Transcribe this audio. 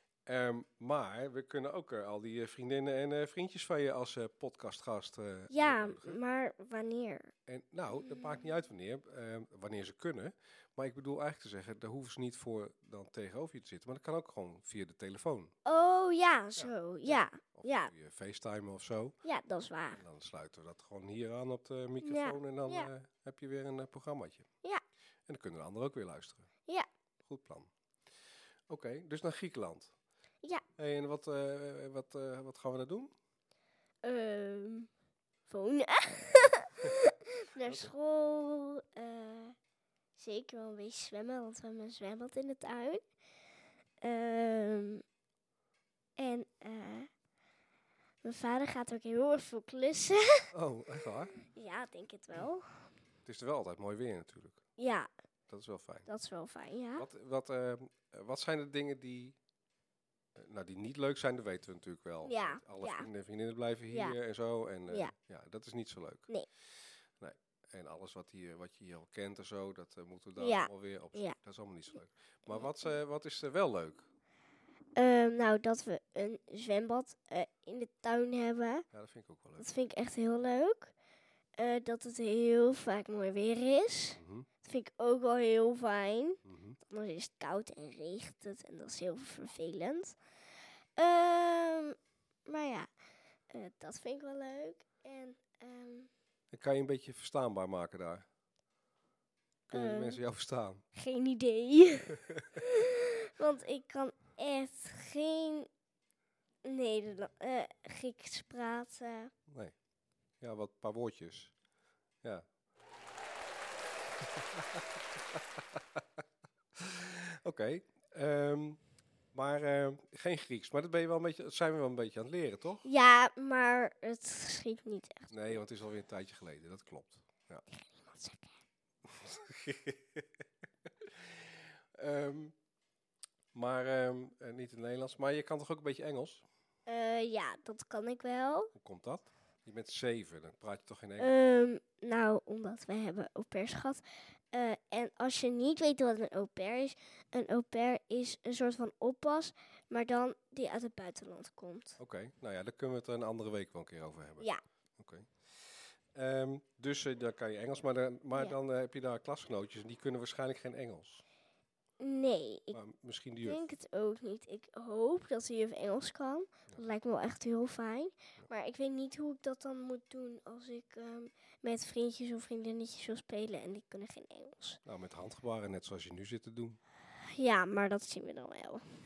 Ehm, maar we kunnen ook eh, al die eh, vriendinnen en eh, vriendjes van je als eh, podcastgast eh ja, uitnodigen. maar wanneer? En nou, dat maakt niet uit wanneer, ehm, wanneer ze kunnen. Maar ik bedoel eigenlijk te zeggen, daar hoeven ze niet voor dan tegenover je te zitten. Maar dat kan ook gewoon via de telefoon. Oh ja, zo. Ja, Of Ja. via FaceTime of zo. ja, dat is waar. En dan sluiten we dat gewoon hier aan op de microfoon. En dan ja. eh, heb je weer een eh, programmaatje. Ja. En dan kunnen de anderen ook weer luisteren. Ja. Goed plan. Oké, dus naar Griekenland. Ja. Hey, en wat, eh, wat, eh, wat gaan we daar doen? Ehm wonen. Naar school. eh, zeker wel een beetje zwemmen, want we hebben een zwembad in de tuin. Ehm, en eh, Mijn vader gaat ook heel erg veel klussen. Oh, echt waar? Ja, ik denk het wel. Het is er wel altijd mooi weer natuurlijk. Ja, Dat is wel fijn. dat is wel fijn, ja. Wat, wat, eh, eh, wat zijn de dingen die, eh, nou, die niet leuk zijn, dat weten we natuurlijk wel. Ja, Want Alle ja. vrienden en vriendinnen blijven Ja. hier en zo. En eh, ja. Ja. dat is niet zo leuk. Nee. Nee. En alles wat, hier, wat je hier al kent en zo, dat eh, moeten we daar Ja, allemaal weer op. ja. Dat is allemaal niet zo leuk. Maar wat, eh, wat is er wel leuk? Ehm, nou, dat we een zwembad eh, in de tuin hebben. Ja, dat vind ik ook wel leuk. Dat vind ik echt heel leuk. Eh, dat het heel vaak mooi weer is. Mhm, Dat vind ik ook wel heel fijn. mhm. Anders is het koud en regent het en dat is heel vervelend. Ehm, maar ja, eh, dat vind ik wel leuk. En ehm, En kan je een beetje verstaanbaar maken daar? Kunnen de Eh. mensen jou verstaan? geen idee. Want ik kan echt geen Nederland, eh, Grieks praten. Nee. Ja, wat paar woordjes. Ja. Oké. ehm, maar ehm, geen Grieks. Maar dat, ben je wel een beetje, dat zijn we wel een beetje aan het leren, toch? Ja, maar het schiet niet echt. Nee, want het is alweer een tijdje geleden. Dat klopt. Ja. Niemand zegt het. Ehm, maar ehm, eh, niet in het Nederlands. Maar je kan toch ook een beetje Engels? Eh, ja, dat kan ik wel. Hoe komt dat? Je bent zeven, dan praat je toch geen Engels? Ehm, nou, omdat we hebben au pairs gehad. Eh, en als je niet weet wat een au pair is, een au pair is een soort van oppas, maar dan die uit het buitenland komt. Oké, nou ja, daar kunnen we het er een andere week wel een keer over hebben. Ja. Oké. Ehm, dus eh, dan kan je Engels, maar, dan, maar Ja. dan eh, heb je daar klasgenootjes en die kunnen waarschijnlijk geen Engels. Nee, ik maar misschien eh, de juf. denk het ook niet. Ik hoop dat de juf Engels kan. Dat lijkt me wel echt heel fijn. Maar ik weet niet hoe ik dat dan moet doen als ik ehm, met vriendjes of vriendinnetjes wil spelen en die kunnen geen Engels. Nou, met handgebaren, net zoals je nu zit te doen. Ja, maar dat zien we dan wel.